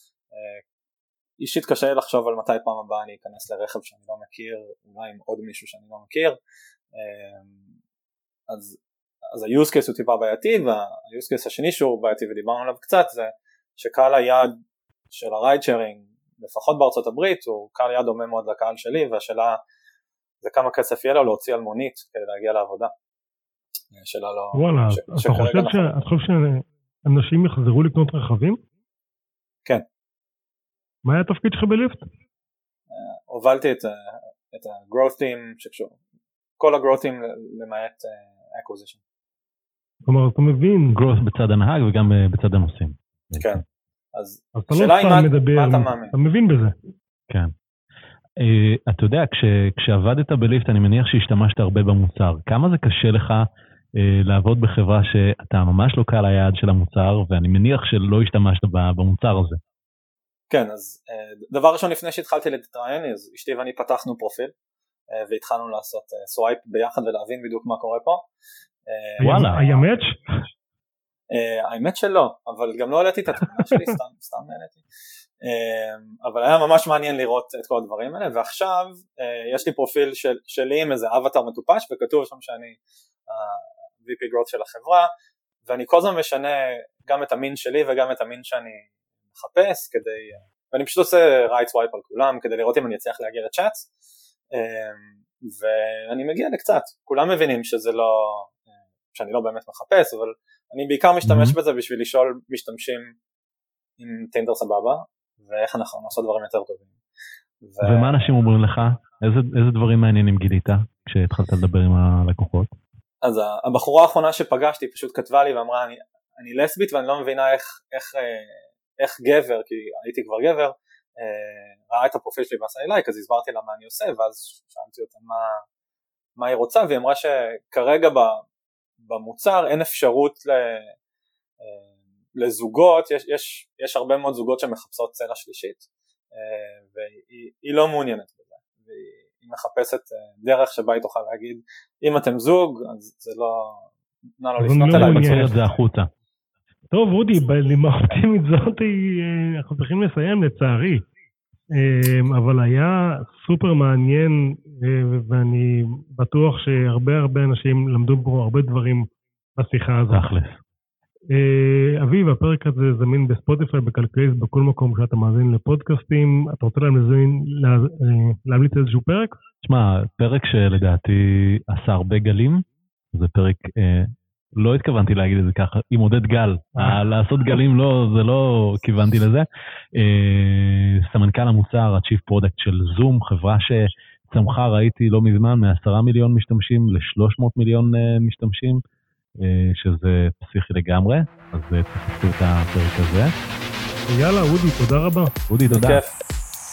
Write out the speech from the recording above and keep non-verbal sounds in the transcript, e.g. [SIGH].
אישית קשה לי לחשוב על מתי פעם הבאה אני אכנס לרכב שאני לא מכיר, אולי עם עוד מישהו שאני לא מכיר, אמ, אז, אז ה-use case הוא טיפה בעייתי וה-use case השני שהוא בעייתי ודיברנו עליו קצת זה שקהל היעד של ה-ride sharing לפחות בארצות הברית הוא קהל יעד דומה מאוד לקהל שלי והשאלה זה כמה כסף יהיה לו להוציא על מונית כדי להגיע לעבודה. שאלה לא... וואלה, ש, אתה חושב, ש... חושב שאנשים יחזרו לקנות רכבים? מה היה התפקיד שלך בליפט? הובלתי את, את ה-growth team שקשור, כל ה-growth team למעט uh, acquisition. כלומר אתה מבין. growth בצד הנהג וגם uh, בצד הנושאים. כן, אז השאלה לא היא מה, מה אתה מאמין. אתה מבין בזה. כן. Uh, אתה יודע, כש, כשעבדת בליפט אני מניח שהשתמשת הרבה במוצר. כמה זה קשה לך uh, לעבוד בחברה שאתה ממש לא קהל היעד של המוצר, ואני מניח שלא השתמשת במוצר הזה. כן, אז אה, דבר ראשון לפני שהתחלתי להתראיין, אז אשתי ואני פתחנו פרופיל אה, והתחלנו לעשות סווייפ אה, ביחד ולהבין בדיוק מה קורה פה. וואלה, היה מאץ'? האמת שלא, אבל גם לא העליתי את התמונה שלי, [LAUGHS] סתם, סתם העליתי. אבל היה ממש מעניין לראות את כל הדברים האלה, ועכשיו יש לי פרופיל של, שלי עם איזה אבטר מטופש וכתוב שם שאני ה-VP growth של החברה, ואני כל הזמן משנה גם את המין שלי וגם את המין שאני מחפש כדי, ואני פשוט עושה right swipe על כולם כדי לראות אם אני אצליח להגיע לצ'אט אמ, ואני מגיע לקצת, כולם מבינים שזה לא, שאני לא באמת מחפש, אבל אני בעיקר משתמש mm-hmm. בזה בשביל לשאול משתמשים עם טינדר סבבה, ואיך אנחנו נעשות דברים יותר טובים. ו... ומה אנשים אומרים לך? איזה, איזה דברים מעניינים גילית כשהתחלת לדבר עם הלקוחות? אז הבחורה האחרונה שפגשתי פשוט כתבה לי ואמרה אני, אני לסבית ואני לא מבינה איך, איך, אה, איך גבר, כי הייתי כבר גבר, אה, ראה את הפרופיל שלי ועשה לי לייק אז הסברתי לה מה אני עושה ואז שאלתי אותה מה, מה היא רוצה והיא אמרה שכרגע במוצר אין אפשרות ל, אה, לזוגות, יש, יש, יש הרבה מאוד זוגות שמחפשות צלע שלישית והיא לא מעוניינת בזה והיא מחפשת דרך שבה היא תוכל להגיד אם אתם זוג אז זה לא, נא לא לפנות לא אליי. זה החוצה. טוב, אודי, בנימה אופטימית זאת אה, אנחנו צריכים לסיים לצערי. אה, אבל היה סופר מעניין, אה, ואני בטוח שהרבה הרבה אנשים למדו פה הרבה דברים בשיחה הזאת. תכלס. אביב, הפרק הזה זמין בספוטיפיי, בכלכליסט, בכל מקום שאתה מאזין לפודקאסטים. אתה רוצה להמזין, לה, להמליץ איזשהו פרק? תשמע, פרק שלדעתי עשה הרבה גלים, זה פרק לא התכוונתי להגיד את זה ככה, עם עודד גל. אה. לעשות גלים לא, זה לא כיוונתי לזה. אה, סמנכ"ל המוצר, ה-Chief Product של זום, חברה שצמחה, ראיתי לא מזמן, מ-10 מיליון משתמשים ל-300 מיליון אה, משתמשים, שזה פסיכי לגמרי, אז תחפשו את הפרק הזה. יאללה, אודי, תודה רבה. אודי, תודה.